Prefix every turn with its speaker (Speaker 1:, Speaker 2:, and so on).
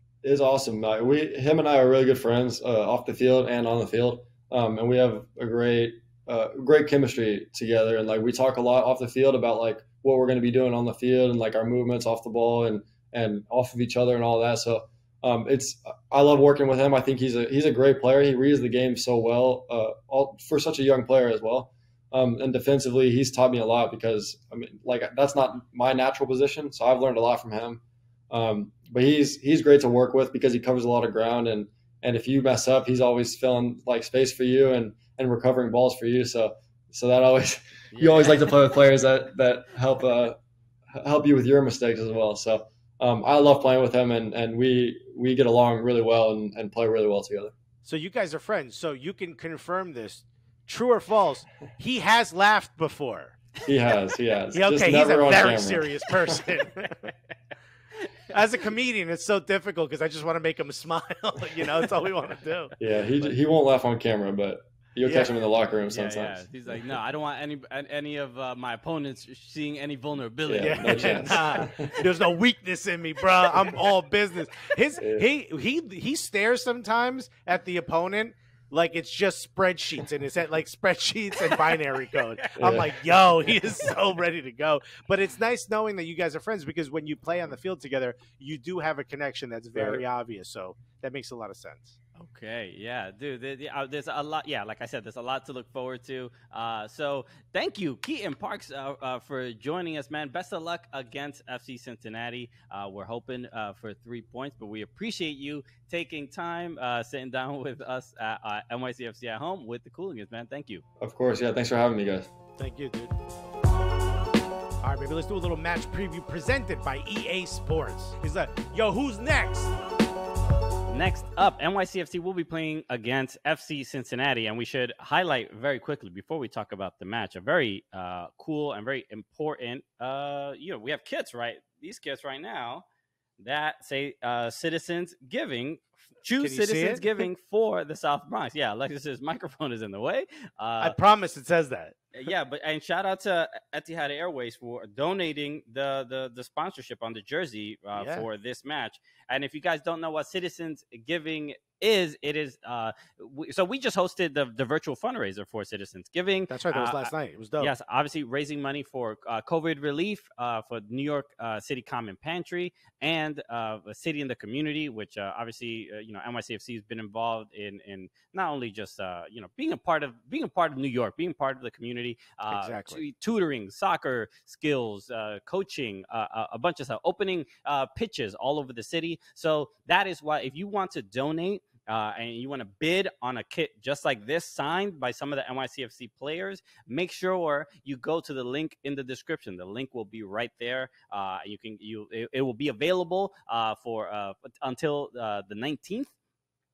Speaker 1: It is awesome. Uh, we, him and I are really good friends uh, off the field and on the field, um, and we have a great, uh, great chemistry together. And like we talk a lot off the field about like what we're going to be doing on the field and like our movements off the ball and and off of each other and all that. So um, it's I love working with him. I think he's a he's a great player. He reads the game so well, uh, all, for such a young player as well. Um, and defensively, he's taught me a lot because I mean, like that's not my natural position, so I've learned a lot from him. Um, but he's he's great to work with because he covers a lot of ground and and if you mess up, he's always filling like space for you and and recovering balls for you. So so that always you always like to play with players that that help uh help you with your mistakes as well. So um, I love playing with him and and we we get along really well and, and play really well together.
Speaker 2: so you guys are friends. So you can confirm this, true or false? He has laughed before.
Speaker 1: He has, he has.
Speaker 2: Yeah,
Speaker 1: Just
Speaker 2: okay, he's a
Speaker 1: on
Speaker 2: very
Speaker 1: camera.
Speaker 2: serious person. As a comedian, it's so difficult because I just want to make him smile. you know, it's all we want to do.
Speaker 1: Yeah, he he won't laugh on camera, but you'll catch him in the locker room sometimes.
Speaker 3: yeah. He's like, no, I don't want any any of uh, my opponents seeing any vulnerability.
Speaker 1: Yeah, no chance.
Speaker 2: nah, there's no weakness in me, bro. I'm all business. His
Speaker 1: Yeah.
Speaker 2: he he he stares sometimes at the opponent like it's just spreadsheets in his head, like spreadsheets and binary code. I'm like, yo, he is so ready to go. But it's nice knowing that you guys are friends because when you play on the field together, you do have a connection that's very obvious. So that makes a lot of sense.
Speaker 3: Okay, yeah, dude. there- there- uh, There's a lot. Yeah, like I said, there's a lot to look forward to. Uh, so thank you, Keaton Parks, uh, uh, for joining us, man. Best of luck against FC Cincinnati. Uh, we're hoping uh, for three points, but we appreciate you taking time, uh, sitting down with us at uh, NYCFC at home with the Cooligans, man. Thank you.
Speaker 1: Of course, yeah. Thanks for having me, guys.
Speaker 2: Thank you, dude. All right, baby, let's do a little match preview presented by EA Sports. He's like, yo, who's next?
Speaker 3: Next up, NYCFC will be playing against FC Cincinnati, and we should highlight very quickly before we talk about the match a very uh, cool and very important. Uh, you know, we have kits right. These kits right now that say uh, "Cityzens Giving." Choose
Speaker 2: Can you see Cityzens?
Speaker 3: Giving for the South Bronx. Yeah, Alexis's microphone is in the way.
Speaker 2: I
Speaker 3: Uh,
Speaker 2: promise it says that.
Speaker 3: Yeah, but and shout out to Etihad Airways for donating the the, the sponsorship on the jersey uh,
Speaker 2: Yeah.
Speaker 3: for this match. And if you guys don't know what Cityzens Giving is, it is uh, we, so we just hosted the the virtual fundraiser for Cityzens Giving.
Speaker 2: That's right. That was
Speaker 3: Uh,
Speaker 2: last night. It was dope.
Speaker 3: Yes, obviously raising money for uh, COVID relief uh, for New York uh, City Common Pantry and uh, a city in the community, which uh, obviously uh, you know NYCFC has been involved in in not only just uh, you know being a part of being a part of New York, being part of the community, uh,
Speaker 2: Exactly.
Speaker 3: tu- tutoring, soccer skills, uh, coaching, uh, a- a bunch of stuff, opening uh, pitches all over the city. So that is why if you want to donate. Uh, and you want to bid on a kit just like this signed by some of the NYCFC players, make sure you go to the link in the description. The link will be right there. Uh, you can you it, it will be available uh, for uh, until uh, the 19th.